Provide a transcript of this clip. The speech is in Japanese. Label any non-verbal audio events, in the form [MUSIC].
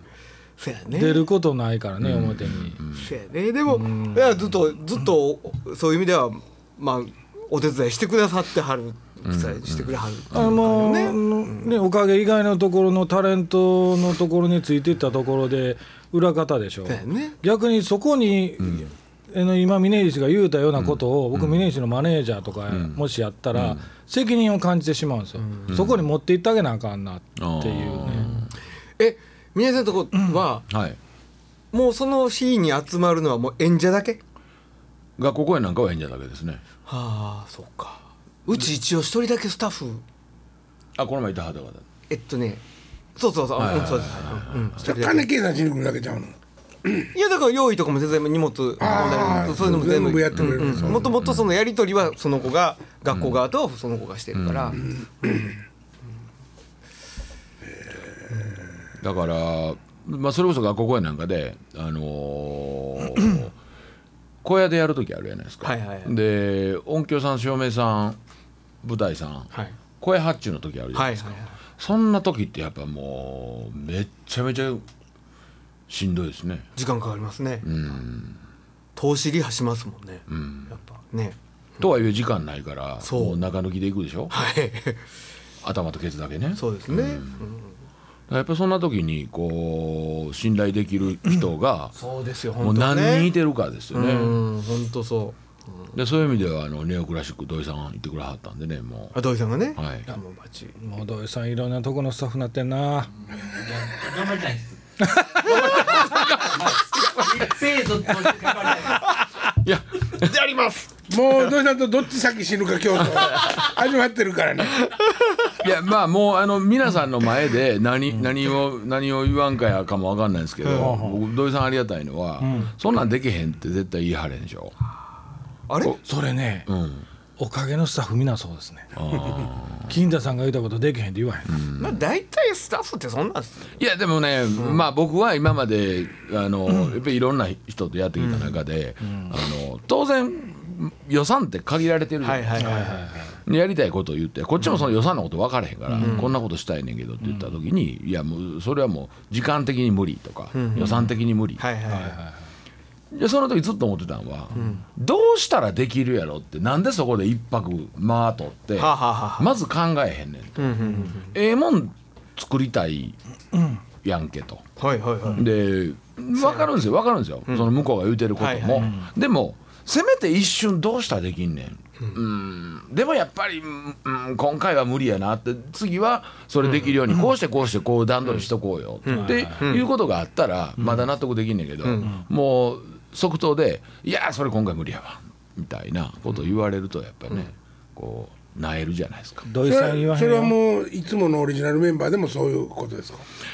そやね出ることないからね表に。そうやねでもいやずっとずっとそういう意味ではまあお手伝いしてくださってはる、伝えしてくれはる、あのーね、おかげ以外のところのタレントのところについていったところで裏方でしょ、だよね逆にそこに、あの今峯岸が言うたようなことを、僕峯岸のマネージャーとかもしやったら、責任を感じてしまうんですよ、そこに持っていってあげなあかんなっていうねえ宮根さんのとこは、はいもうその日に集まるのはもう演者だけ学校公演なんかは演者だけですねはあそうかうち一応一人だけスタッフあこの前いた方々えっとねそうそうそう、あうんそうです、うんうん一人だけ金計算しに来るだけちゃうのいやだから用意とかも全然荷物運んだありーそういうのも全部全部やってくれるうんうんもともとそのやり取りはその子が学校側とその子がしてるから、だから、まあ、それこそ学校公演なんかであの [CLEARS THROAT] ー小屋でやる時あるじゃないですか、はいはいはいで音響さん照明さん舞台さん、はい声発注の時あるじゃなはいいですか、はいそんな時ってやっぱもうめっちゃめちゃしんどいですね時間かかりますね、投資リハしますもんね、やっぱねとはいえ時間ないからそうもう中抜きでいくでしょはい [LAUGHS] 頭とケツだけねそうですね、やっぱそんな時にこう信頼できる人がそうですよもう本当何人ねいてるかですようね、ん本当そうでそういう意味ではあのネオクラシック土井さん行ってくれはったんでねもあ土井さんがね、うはいもうバッチリもう土井さんいろんなとこのスタッフなってんな頑張りたいです。一平として頑張りたいです。いややりますもう土井さんとどっち先死ぬか競争 [LAUGHS] 始まってるからね [LAUGHS] いやまあもうあの皆さんの前 [LAUGHS] で何何を何を言わんかやかもわかんないですけど僕土井さんありがたいのはそんなんできへんって絶対言い張れんでしょあれそれね、うんおかげのスタッフみんなそうですね金田さんが言ったことできへんって言わへん、まあ大体スタッフってそんなんっすよいやでもね、まあ僕は今まであの、やっぱりいろんな人とやってきた中で、あの当然予算って限られてるじはゃないいですかはいはいはいやりたいことを言ってこっちもその予算のこと分からへんから、こんなことしたいねんけどって言った時に、いやもうそれはもう時間的に無理とか、予算的に無理、はいはいでその時ずっと思ってたのは、どうしたらできるやろってなんでそこで一泊間取って、はあはあはあまず考えへんねんと、ええもん作りたいやんけと。はいはいはいで分かるんですよ分かるんですよ、その向こうが言うてることも、はいはいでもせめて一瞬どうしたらできんねん、うんでもやっぱり、うんうん今回は無理やなって次はそれできるように、こうしてこうしてこう段取りしとこうよ、っていうことがあったらまだ納得できんねんけど、もう即答で「いやーそれ今回無理やわ」みたいなことを言われるとやっぱね、こうなえるじゃないですか。そ土井れさん言わはそへんれはよもういつものオリジナルメンバーでもそういうことですか